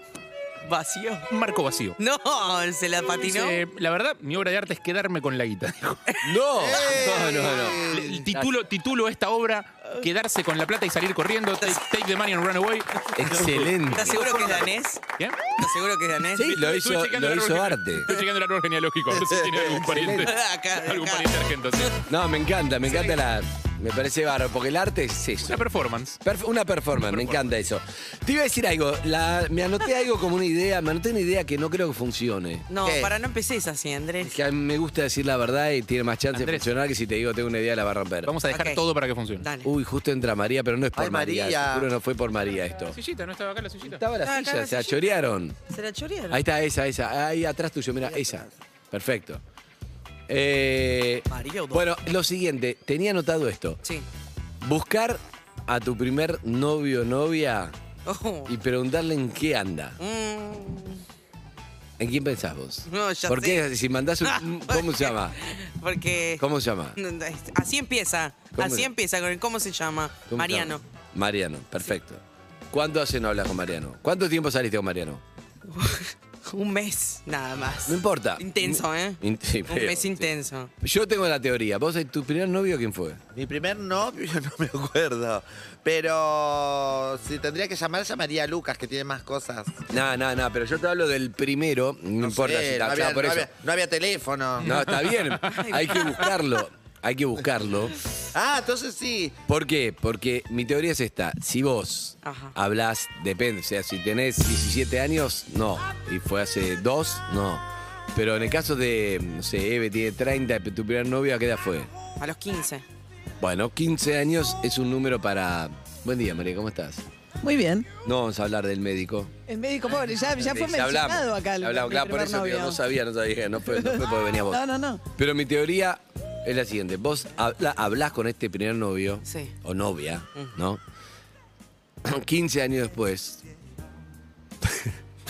Vacío. Un marco vacío. No, se la patinó. Dice, la verdad, mi obra de arte es quedarme con la guita. dijo. No, ¡Eh! no, no, no. Le- el Titulo, titulo esta obra, quedarse con la plata y salir corriendo, take, take the money and run away. Excelente. ¿Estás seguro que es danés? ¿Bien? ¿Estás seguro que es danés? Sí, lo Estuve hizo, chequeando lo el árbol hizo gene- arte. Estoy llegando al árbol genealógico, a ver si tiene algún pariente. Acá, algún acá. pariente argento, sí. No, me encanta, me encanta la. Me parece bárbaro, porque el arte es eso. Una performance. Perf- una performance, me encanta eso. Te iba a decir algo, la- me anoté algo como una idea, me anoté una idea que no creo que funcione. No, ¿Qué? para no empecés así, Es Andrés. que a mí me gusta decir la verdad y tiene más chance de Andrés. funcionar que si te digo tengo una idea la va a romper. Vamos a dejar Ok. todo para que funcione. Dale. Uy, justo entra María, pero no es por Ay, María. María. Seguro no fue por María esto. La sillita, ¿no estaba acá la sillita? Estaba la Ah, acá silla, la se sillita. achorearon. ¿Se la chorearon? Ahí está esa, esa. Ahí atrás tuyo, mira, esa. Perfecto. Eh, María Odom. bueno, lo siguiente, tenía anotado esto. Sí. Buscar a tu primer novio o novia Oh. y preguntarle en qué anda. Mm. ¿En quién pensás vos? No, ya ¿Por sé. qué? Si mandás un... ¿Cómo se llama? Porque. ¿Cómo se llama? No, no, es- Así empieza. ¿Cómo Así era? empieza con el cómo se llama. ¿Cómo se Mariano. llama? Mariano, perfecto. ¿Cuánto hace no hablas con Mariano? ¿Cuánto tiempo saliste con Mariano? Un mes nada más. No importa. Intenso, ¿eh? In- sí, Un pero- mes intenso. Yo tengo la teoría. ¿Vos, tu primer novio, quién fue? Mi primer novio, no me acuerdo. Pero si tendría que llamar, llamaría a Lucas, que tiene más cosas. No, no, no, pero yo te hablo del primero. No, importa sé, si no está había, claro, por no eso. había- no había teléfono. No, está bien. Hay que buscarlo. Hay que buscarlo. Ah, entonces sí. ¿Por qué? Porque mi teoría es esta. Si vos Ajá. hablas, depende. O sea, si tenés 17 años, no. Y fue hace dos, no. Pero en el caso de, no sé, Eve tiene 30, tu primer novio, ¿a qué edad fue? A los 15. Bueno, 15 años es un número para... Buen día, María, ¿cómo estás? Muy bien. No vamos a hablar del médico. El médico pobre, ya, ya fue Ya mencionado hablamos, acá. el- ya hablamos, mi claro, por primer eso digo, novio. no sabía, no sabía, no fue, no fue porque venía vos. No, no, no. Pero mi teoría es la siguiente. Vos habla- hablás con este primer novio Sí. o novia, ¿no? 15 años después.